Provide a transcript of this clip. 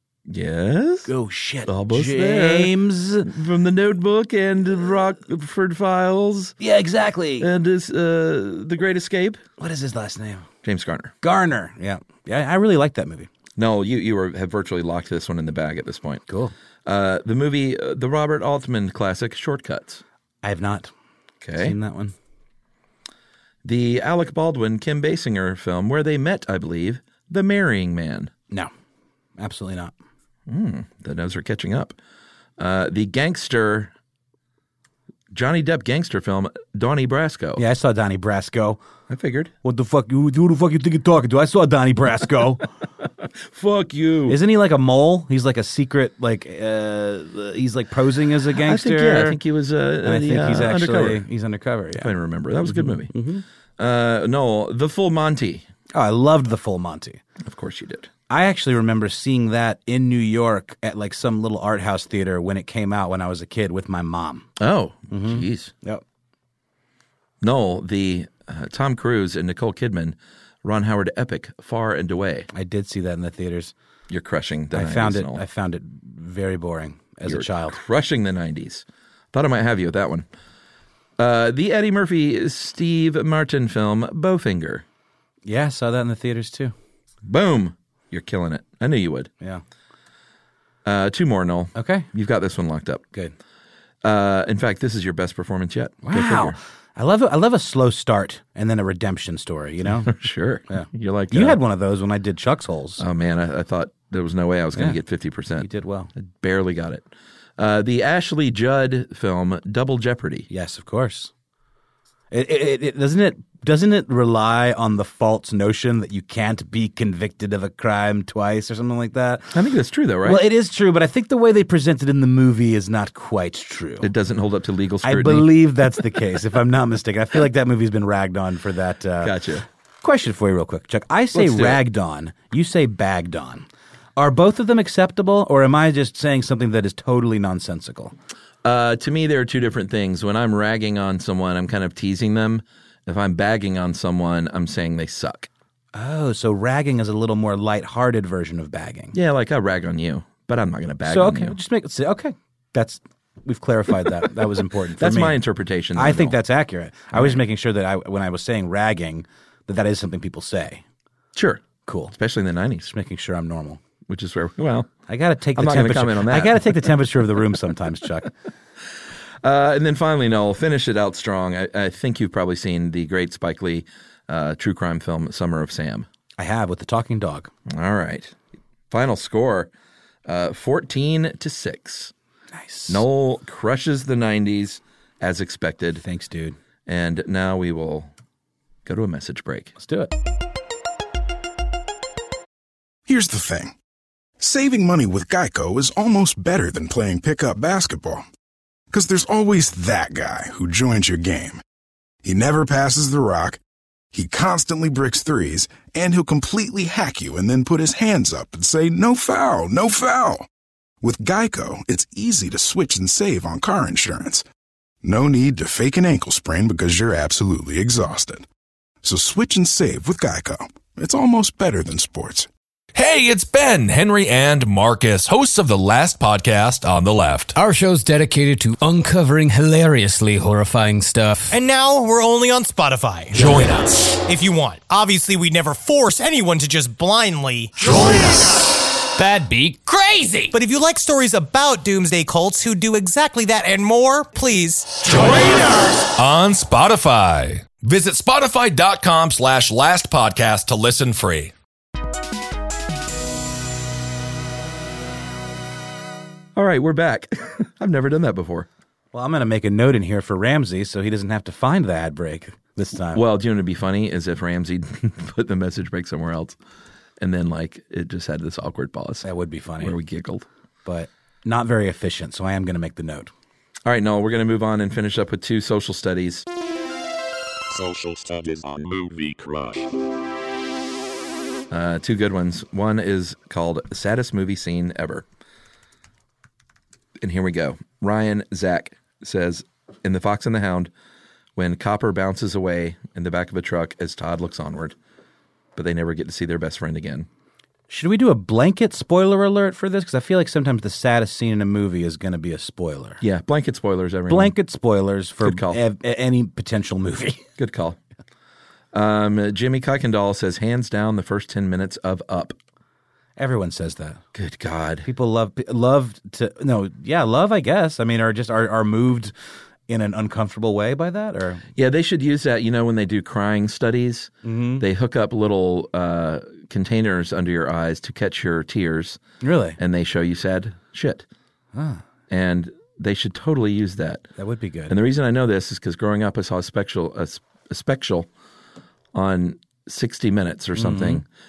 Yes. oh shit, Almost there. James. From the Notebook and Rockford Files Yeah, exactly. and is, uh, The Great Escape. what is his last name? James Garner. Garner. Yeah, yeah. I really like that movie. No, you you are, have virtually locked this one in the bag at this point. Cool. Uh, the movie, uh, the Robert Altman classic, Shortcuts. I have not Okay. seen that one. The Alec Baldwin, Kim Basinger film, where they met, I believe, The Marrying Man. No, absolutely not. The nose are catching up. Uh, the gangster, Johnny Depp gangster film, Donnie Brasco. Yeah, I saw Donnie Brasco. I figured. What the fuck? Who, who the fuck you think you're talking to? I saw Donnie Brasco. Fuck you. Isn't he like a mole? He's like a secret, like uh, he's like posing as a I gangster. think, yeah, I think he was. Uh, And I the, think he's uh, actually undercover. he's undercover. I Yeah. Mm-hmm. don't remember. That was a good movie. Uh, Noel, The Full Monty. Oh, I loved the Full Monty. Of course you did. I actually remember seeing that in New York at like some little art house theater when it came out when I was a kid with my mom. Oh, jeez. Yep. Noel, the uh, Tom Cruise and Nicole Kidman, Ron Howard epic, Far and Away. I did see that in the theaters. You're crushing the I 90s, found it Noel. I found it very boring as You're a child. Crushing the 90s. Thought I might have you with that one. Uh, the Eddie Murphy, Steve Martin film, Bowfinger. Yeah, I saw that in the theaters too. Boom. You're killing it. I knew you would. Yeah. Uh, two more, Noel. Okay. You've got this one locked up. Good. Uh, in fact, this is your best performance yet. Go Wow. figure. I love a, I love a slow start and then a redemption story. You know, Sure. Yeah. Uh, You're like you uh, had one of those when I did Chuck's holes. Oh man, I, I thought there was no way I was going Yeah. to get 50%. you did well. I barely got it. Uh, the Ashley Judd film Double Jeopardy. Yes, of course. It, it, it, it doesn't it doesn't it rely on the false notion that you can't be convicted of a crime twice or something like that. I think that's true though, right? Well, it is true, but I think the way they present it in the movie is not quite true. it doesn't hold up to legal I scrutiny. believe that's the case, if I'm not mistaken. I feel like that movie's been ragged on for that. Uh, Gotcha. Question for you, real quick, Chuck. I say Let's do it. ragged on. You say bagged on. Are both of them acceptable, or am I just saying something that is totally nonsensical? Uh, to me, there are two different things. When I'm ragging on someone, I'm kind of teasing them. If I'm bagging on someone, I'm saying they suck. Oh, so ragging is a little more lighthearted version of bagging. Yeah, like I rag on you, but I'm not going to bag so on okay, you. just make it say okay. That's we've clarified that. that was important. For That's me. my interpretation. I think though. that's accurate. I was just making sure that I, when I was saying ragging, that that is something people say. sure, Cool. Just especially in the '90s, making sure I'm normal. which is where well. I gotta take I'm the not gonna temperature. comment on I that. gotta take the temperature of the room sometimes, Chuck. Uh, and then finally, Noel, finish it out strong. I, I think you've probably seen the great Spike Lee uh, true crime film Summer of Sam. I have with the talking dog. All right, final score: uh, fourteen to six. Nice. Noel crushes the '90s as expected. Thanks, dude. And now we will go to a message break. Let's do it. Here's the thing saving money with Geico is almost better than playing pickup basketball. Because there's always that guy who joins your game. He never passes the rock, he constantly bricks threes, and he'll completely hack you and then put his hands up and say, No foul, no foul. With Geico, it's easy to switch and save on car insurance. No need to fake an ankle sprain because you're absolutely exhausted. So switch and save with Geico. It's almost better than sports. Hey, it's Ben, Henry, and Marcus, hosts of the last podcast on the left. Our show's dedicated to uncovering hilariously horrifying stuff. And now we're only on Spotify. Join us. If you want. Obviously, we'd never force anyone to just blindly join us. That'd be crazy. But if you like stories about doomsday cults who do exactly that and more, please. Join us on Spotify. Visit spotify.com slash last podcast to listen free. All right, we're back. I've never done that before. Well, I'm gonna make a note in here for Ramsey so he doesn't have to find the ad break this time. Well, do you know what'd be funny is if Ramsey put the message break somewhere else, and then like it just had this awkward pause that would be funny, where we giggled. but not very efficient. So I am gonna make the note. All right, Noel, we're going to move on and finish up with two social studies. Social studies on movie crush. Uh, two good ones. One is called Saddest Movie Scene Ever. And here we go. Ryan Zach says in The Fox and the Hound, when Copper bounces away in the back of a truck as Todd looks onward, but they never get to see their best friend again. Should we do a blanket spoiler alert for this? Because I feel like sometimes the saddest scene in a movie is gonna be a spoiler. Yeah, blanket spoilers, everyone. Blanket spoilers for Good call. ev- any potential movie. Good call. Um, Jimmy Kuykendall says, hands down, the first 10 minutes of Up. Everyone says that. Good God. people love pe- love to no yeah love i guess i mean are just are, are moved in an uncomfortable way by that or Yeah, they should use that. You know, when they do crying studies, they hook up little uh, containers under your eyes to catch your tears, really and they show you sad shit. And they should totally use that. that would be good And the reason I know this is because growing up, I saw a special, a, s- a special on 60 Minutes or something Mm-hmm.